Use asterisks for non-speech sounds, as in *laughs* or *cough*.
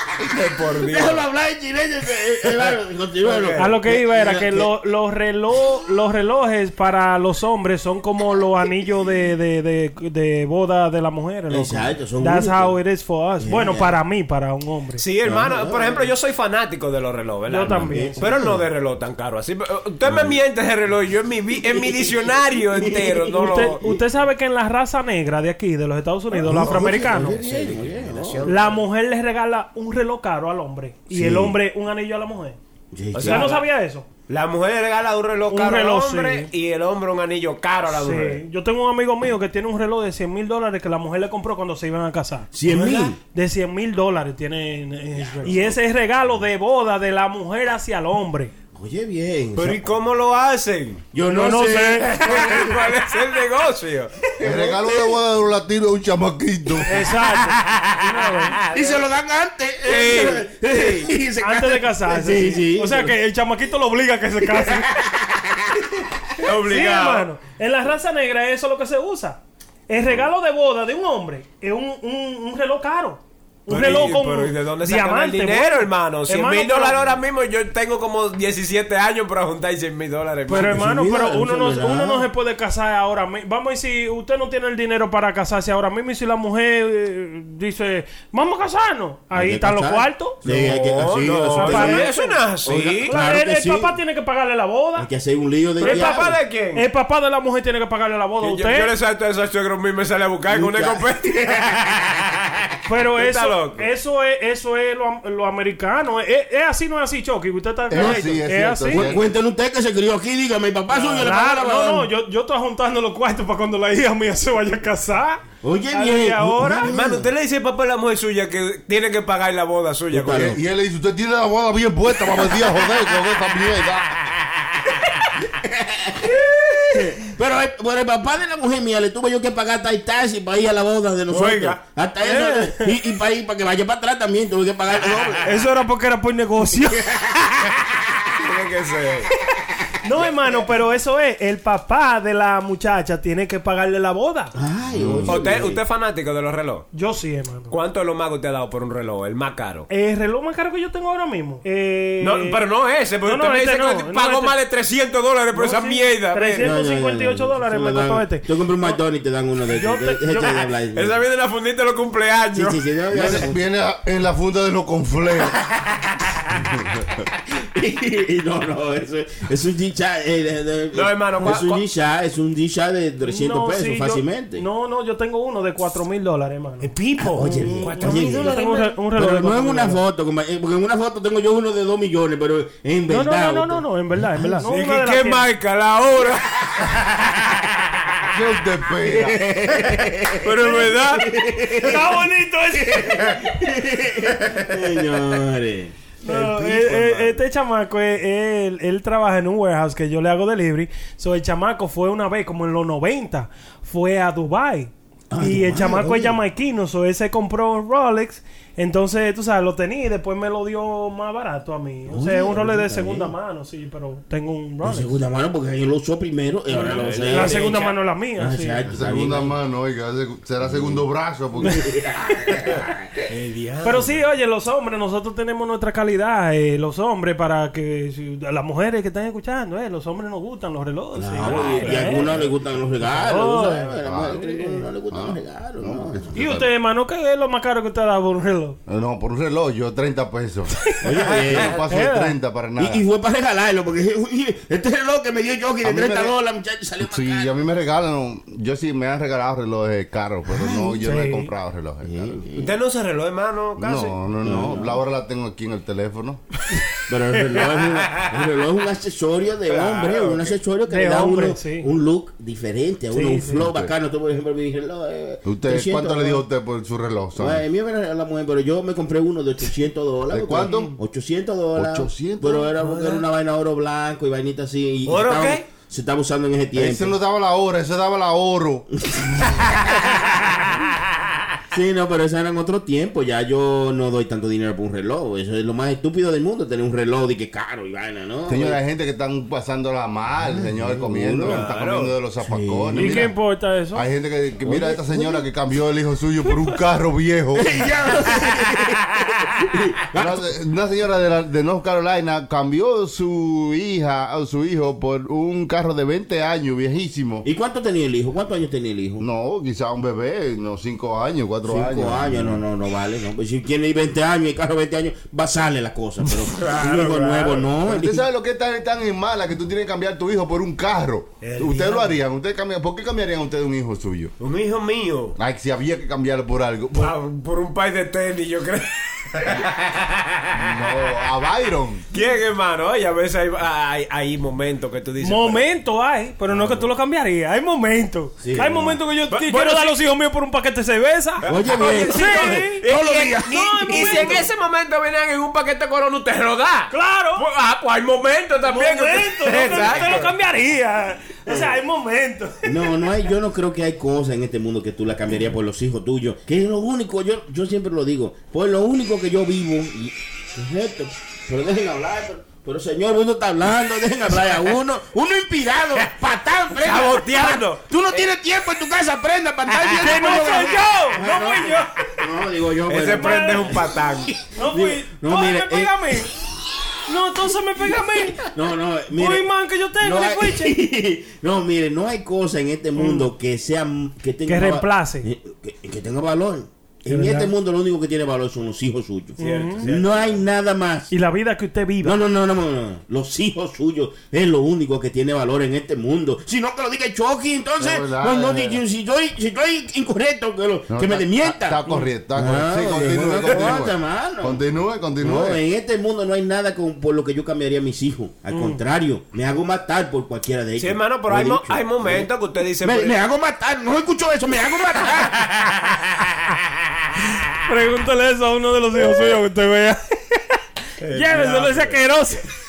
Ay, *laughs* por Dios. Déjalo hablar, chilete. eh, eh, hermano, continúalo. A Ah, lo que iba era que Mira, lo- los, relo- los relojes para los hombres son como los anillos de, de, de- de boda de las mujeres. loco. Exacto, son That's únicos. how it is for us. Bueno, para mí, para un hombre. Sí, hermano. por ejemplo, yo soy fanático de los relojes, ¿verdad? Yo hermano? también. Pero no de reloj tan caro. Así, eh, usted me miente ese reloj. Yo en mi, vi- en *laughs* mi diccionario entero no usted, lo... usted sabe que en la raza negra de aquí, de los Estados Unidos, los afroamericanos, la mujer les regala un reloj caro al hombre y el hombre un anillo a la mujer. Sí, O ¿Usted sea, no la- sabía eso? La mujer le regala un reloj Un caro reloj, al hombre sí. y el hombre un anillo caro a la mujer. Sí. Yo tengo un amigo mío que tiene un reloj de 100 mil dólares que la mujer le compró cuando se iban a casar. 100 mil. De 100 mil dólares tiene. en- en el reloj. Y ese es regalo de boda de la mujer hacia el hombre. Oye, bien. Pero ¿y cómo lo hacen? *laughs* Yo no, sé. *laughs* ¿Cuál es el negocio? El regalo de boda de un latino es un chamaquito. Exacto. Una Ah, vez. Y se lo dan antes. eh, *laughs* y se Antes *laughs* de casarse. Sí, sí. O sea que el chamaquito lo obliga a que se case. sí, Obligado. hermano. En la raza negra eso es lo que se usa. El regalo de boda de un hombre es un, un- un reloj caro. Un Pero, reloj ¿y- con pero ¿y de dónde sacan el diamante, dinero, bueno. hermano? 100 mil pero- dólares ahora mismo. Yo tengo como 17 años para juntar 100 mil dólares. Pero hermano, hermano. mira, pero uno no, mira. uno no se puede casar ahora mismo. Vamos, y si usted no tiene el dinero para casarse ahora mismo y si la mujer eh, dice, vamos a casarnos, Hay ahí que están los casar. cuartos. Sí, hay que No, sí, no, eso no, te para digo. eso. Eso no es así. Oiga, Claro el, que el sí. papá tiene que pagarle la boda. Hay que hacer un lío de ¿Pero el diablo. papá de quién? El papá de la mujer tiene que pagarle la boda a Yo, yo usted. le salto a esos suegros míos y me sale a buscar con una Nunca. escopeta. Pero Tú estás eso, loco. eso es, eso es lo, am- lo americano. Es, es así, no es así, Chucky. Usted está Es así, es cierto, es cierto. Cuéntenle usted que se crió aquí, dígame, mi papá subió la Claro, palabra. no, no, yo, yo estoy juntando los cuartos para cuando la hija mía se vaya a casar. Oye, Así bien. que ahora. *laughs* Hermano, usted le dice al papá a la mujer suya que tiene que pagar la boda suya. Claro. coño. Y él le dice, usted tiene la boda bien puesta para meter a joder con esa mierda. Pero el, pero el papá de la mujer mía le tuve yo que pagar hasta el taxi para ir a la boda de nosotros. Oiga. Hasta eso. Y, y para ir, para que vaya para atrás también tuve que pagar el doble. Eso era porque era por *laughs* negocio. Tiene que ser. no, hermano, pero eso es. El papá de la muchacha tiene que pagarle la boda. Ay, oye, ¿Usted, usted es fanático de los relojes? Yo sí, hermano. ¿Cuánto es lo más que usted ha dado por un reloj? El más caro. El reloj más caro que yo tengo ahora mismo. Eh, No, pero no ese, porque no, no, usted me este dice no, que no, pagó este- más de 300 dólares por No, esa sí, mierda. 300. mira. No, no, no, no. 158 dólares Se me lo dan. costó este. Yo compré un McDonald's y te dan uno de Yo estos. te- Deja yo- de hablar. Esa viene de la fundita de los cumpleaños. Sí, sí, sí. no, no, Viene, no. viene a- en la funda de los confleos. *laughs* y no, no, eso es, es un G-Sha. eh, de- de- No, hermano, es cua- un cua- G-Sha, es un G-Sha de 300 No, pesos sí, yo- fácilmente. Eh, no, no, yo tengo uno de 4 mil dólares, hermano. Pipo. Oye, bien, oye, bien. Yo tengo un, re- un reloj de Pero no es 4.000 una dólares. foto, compa- eh, porque en una foto tengo yo uno de 2 millones, pero en No, verdad. no, no, no, no, no, en verdad, en verdad. No, ¿Y una qué- de la qué tienda. marca? La hora. *laughs* ¿Qué usted pega? Pero en verdad. Está bonito ese. *laughs* Señores. No, eh, eh, este chamaco, eh, él, él trabaja en un warehouse que yo le hago delivery. So, el chamaco fue una vez, como en los 90, fue a Dubai. Ah, y el chamaco es jamaiquino, so, él se compró un Rolex. Entonces, tú sabes, lo tenía y después me lo dio más barato a mí. O sea, es un Rolex de segunda mano, sí, pero tengo un La Rolex. segunda mano, porque yo lo usó primero. y ahora lo usé. la segunda mano es la mía. Ah, sí. exacto, está bien. *laughs* Segunda mano, oiga, se- será segundo brazo. Porque... Pero sí, oye, los hombres, nosotros tenemos nuestra calidad, eh, los hombres, para que si- a las mujeres que están escuchando, eh, los hombres nos gustan los relojes. Ah, eh, y a eh. algunos le gustan los regalos. Oh, ¿sabes? A la mujer cree que no le gustan los *laughs* regalos. ¿no? ¿Y usted, hermano, qué es lo más caro que usted ha dado por un reloj? No, por un reloj, yo 30 pesos. Eh, Oye, eh, Yo bien. no paso de 30 para nada. Y, y fue para regalarlo, porque uy, este reloj que me dio yo, que A de mí me 30 re- dólares, muchacho, salió más Sí, caro. a mí me regalan, yo sí me han regalado relojes caros, pero no, yo no he comprado relojes caros. Usted no se reloj, hermano, casi. No, no, no, la hora la tengo aquí en el teléfono. Pero el reloj, es un, el reloj es un accesorio de hombre, un accesorio que De le da a hombre, uno sí. un look diferente, a uno Sí, un sí. flow bacano. Tú, por ejemplo, me dije, reloj, eh, ¿Usted 300 cuánto le dio a dólares. usted por su reloj? Eh, Sam? Ay, a mí me regaló la mujer, pero yo me compré uno de 800 dólares. ¿De porque- cuánto? 800 dólares. 800 Pero era, porque era una vaina oro blanco y vainita así. Y ¿Oro se estaba- qué? Se estaba usando en ese tiempo. Ese no daba la hora, ese daba la oro. Sí, no, pero eso era en otro tiempo. Ya yo no doy tanto dinero por un reloj. Eso es lo más estúpido del mundo, tener un reloj de que caro y vaina, ¿no? Señor, hay gente que están pasándola mal, señor, comiendo, está comiendo de los zapacones. ¿Y Mira, qué importa eso? Hay gente que, que mira a esta señora que cambió el hijo suyo por un carro *laughs* viejo. Una, una señora de, la- de North Carolina cambió su hija o su hijo por un carro de 20 años, viejísimo. ¿Y cuánto tenía el hijo? ¿Cuántos años tenía el hijo? No, quizá un bebé, no, 5 años, 4 Cinco años. años. no, no, no vale. No. Pues si tiene 20 años y carro 20 años, va a salir la cosa. Pero un hijo nuevo, no. Usted sabe lo que es tan, tan en mala que tú tienes que cambiar tu hijo por un carro. Ustedes lo harían. Ustedes cambian, ¿Por qué cambiarían ustedes un hijo suyo? Un hijo mío. Ay, si había que cambiarlo por algo. No, Ah, Por un par de tenis, yo creo. *laughs* a Byron. ¿Quién, hermano? Oye, a veces hay, hay, hay momentos que tú dices. *laughs* Momento hay, pero no que tú lo cambiarías. Hay momentos. hay momentos que yo Bu- te- bueno, quiero dar a sí. los hijos míos por un paquete de cerveza. Oye, bien. Sí, Todos los días. No, hay Y si en momentos. ese momento venían en un paquete de corona, usted lo da. Claro. Pues, ah, pues hay momentos también. que Momento, no usted- que usted lo Exacto. cambiaría. O sea, hay momentos. No, no hay, yo no creo que hay cosas en este mundo que tú la cambiarías por los hijos tuyos. Que es lo único, yo, yo siempre lo digo, pues lo único que yo vivo. Y, ¿qué es esto? Pero dejen hablar, pero, pero, señor, uno está hablando, dejen hablar a uno. Uno inspirado, patán, frente. Saboteando. Tú no tienes tiempo en tu casa, prenda, para estar viendo Que no soy pornografía. yo, no fui yo. Ah, No, digo yo, Ese pero- prende es un patán. No fui. No, No, mire, me pega eh. a mí. No, entonces me pega a mí. No, no, mire. Un imán que yo tengo, no, le escuche. hay, *laughs* no, mire, no hay cosa en este mundo que sea que Mm. Que tenga va- reemplace. eh, que, que tenga valor. En verdad. este mundo lo único que tiene valor son los hijos suyos. Mm. Cierto, cierto. No hay nada más. Y la vida que usted viva. No, no, no, no, no, no. Los hijos suyos es lo único que tiene valor en este mundo. Si no, que lo diga el Chucky, entonces. Es verdad, no, no, es si- verdad. si, estoy, si estoy incorrecto, que, lo- No, que me está- desmienta. Está correcto, está Ah, correcto. Sí, oye, continúe, no, no, aguanta, continúe. mano. Continúe, No, continúe. en este mundo no hay nada con, por lo que yo cambiaría a mis hijos. Al contrario, me hago matar por cualquiera de ellos. Mm. Sí, hermano, pero Lo he hay, mo- dicho. hay momentos que usted dice. Me, pero- me hago matar, no escucho eso, me hago matar. Pregúntale eso a uno de los hijos suyos que usted vea. Lléveselo ese asqueroso.